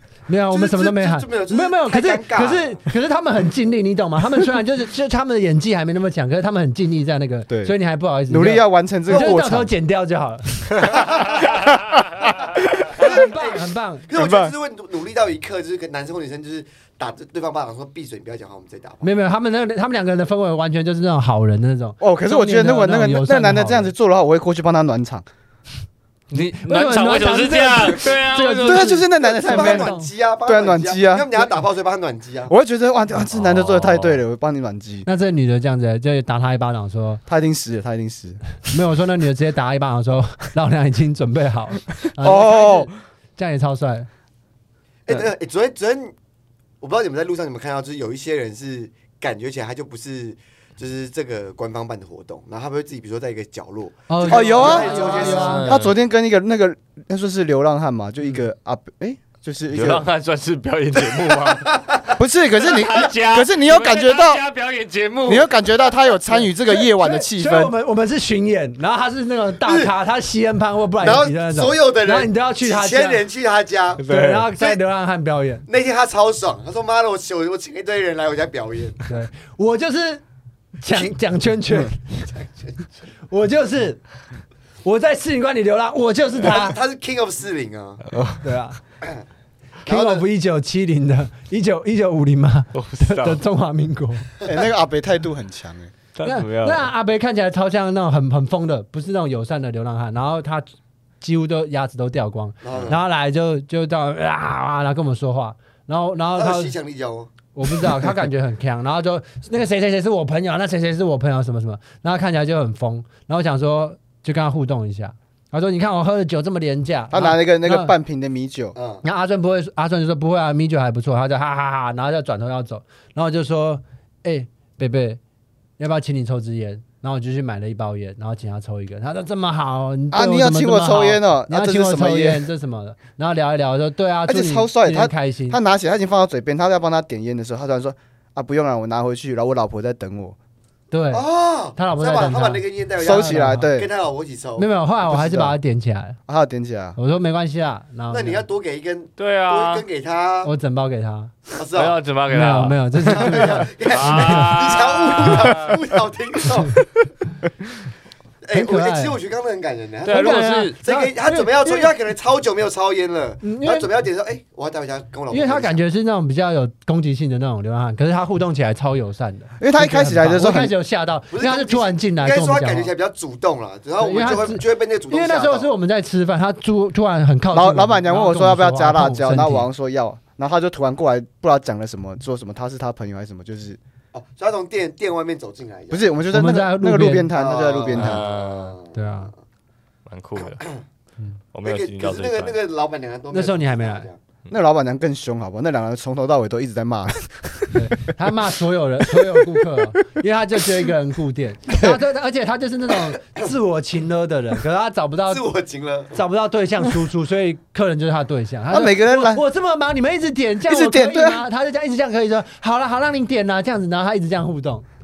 没有，我们什么都没喊就就就没有，就是没有没有。可太是尴尬可了是可是他们很尽力，你懂吗？他们虽然就是 就他们的演技还没那么强，可是他们很尽力在那个，对所以你还不好意思努力要完成你这就个你就过到时候程。剪掉就好 了。很棒很棒，可是我觉得就是会努努力到一刻，就是跟男生或女生就是打对方巴掌说闭嘴，你不要讲话，我们再打炮。没有没有，他们那个他们两个人的氛围完全就是那种好人的那种。哦，可是我觉得如果那个中年的那种友那善个男的好这样子做的话，我会过去帮他暖场。你暖场为什么是这样？对啊，这个为什么对啊，就是那男的这个太帮 man 他没了。暖机啊，帮对他啊暖暖机啊因为你要打炮，所以帮他暖机啊。我会觉得哇，啊这男的做的太哦对了，我帮你暖机。那这女的这样子就打他一巴掌说，他一定死了，他一定死了。没有我说那女的直接打他一巴掌说，老娘已经准备 好了。然后哦就开始，这样也超帅。哎，对，哎昨天昨天我不知道你们在路上有没有看到，就是有一些人是感觉起来他就不是。就是这个官方办的活动，然后他们会自己，比如说在一个角落，哦哦有啊有啊嗯有啊，他昨天跟一个那个那说是流浪汉嘛，就一个阿伯，哎，就是一流浪个汉算是表演节目吗？不是， 可是 你大家，可是你有感觉到大家表演节目，你有感觉到他有参与这个夜晚的气所以所以我氛，们我们是巡演，然后他是那种大咖，他是西恩潘或布莱然后迪的那种，所有的人，然后你都要去他几家，千人去他家。对，然后在流浪汉表演。那天他超爽，他说：“妈的，我请我请一堆人来我家表演。对我就是讲讲圈圈，我就是我在四零观里流浪，我就是他 他。他是 King of 四零啊，对啊。然 King 后呢 of 一九七零的，一九一九五零嘛我不知道的中华民国。哎、那个阿北态度很强 哎、他那怎么样那？阿北看起来超像那种很很疯的，不是那种友善的流浪汉。然后他几乎都牙齿都掉光，然嗯后呢然后来就就到啊啊，然后跟我们说话。然后，然后他他有吸强力胶吗？我不知道，他感觉很强，然后就那个谁谁谁是我朋友，那谁谁是我朋友什么什么，然后看起来就很疯，然后我想说就跟他互动一下，他说你看我喝的酒这么廉价，他拿了一个那那个半瓶的米酒，嗯，然后阿顺不会，阿顺就说不会啊，米酒还不错，他就哈哈哈然后就转头要走，然后我就说，哎、贝贝，要不要请你抽支烟？然后我就去买了一包烟，然后请他抽一根。他说这么好，你嗯对啊你要怎么请这我么抽好烟哦你啊要这请是我什么抽烟烟，这什么的？然后聊一聊，说对啊，而且祝你超帅今天他开心。他拿起他已经放到嘴边，他在帮他点烟的时候，他突然说啊不用了，我拿回去，然后我老婆在等我，对，哦，他老婆在把等他把他那根烟哎带回收家，起来，对跟，他老婆一起抽没。有没有，后来我还是不知道把它点起来了。啊他有点起来啊，我说没关系啊，然后那你要多给一根，对多啊一根，给他，我整包给他，我知我道要。怎么没给他？啊有没有，这 是故意的你啊 想误误导听 众？哎，我哎其实我觉得刚刚很感人的。对啊，很如果感人啊是这个他准备要抽，因为他可能超久没有抽烟了，然后准备要点说，哎，我要带回家跟我老婆。嗯因为他感觉是那种比较有攻击性的那种流浪汉，可是他互动起来超友善的。因为他一开始来的时候我一开很始有吓到，不因是为他是突然进应来该跟我说们他讲感觉起话来，比较主动了，然后我们就会就会被那个主动。因为那时候是我们在吃饭，他突突然很靠近我啊老们老板娘问我说要不要加辣椒，然然后后跟我我王说要，然后他就突然过来，不知道讲了什么，说什么他是他朋友还是什么，就是哦，所以他从店店外面走进来，哦不是我们就在我那们在个路那个路边边摊，他就在路边摊，啊，对啊，蛮酷的。嗯我没那有个听到哎可是这那个那一段。个老板娘都那个老板娘更凶好不好？那两个人从头到尾都一直在 骂，说他骂所有人所有顾客哦，因为他就只有一个人顾店，然后他而且他就是那种自我情勒的人，可是他找不到自我情了，找不到对象输出，所以客人就是他对象。说啊每个人来我我这么忙，你们一直点，这样一直我可以点对啊吗？他就这样一直这样可以说，好了好让你点啦，这样子，然后他一直这样互动，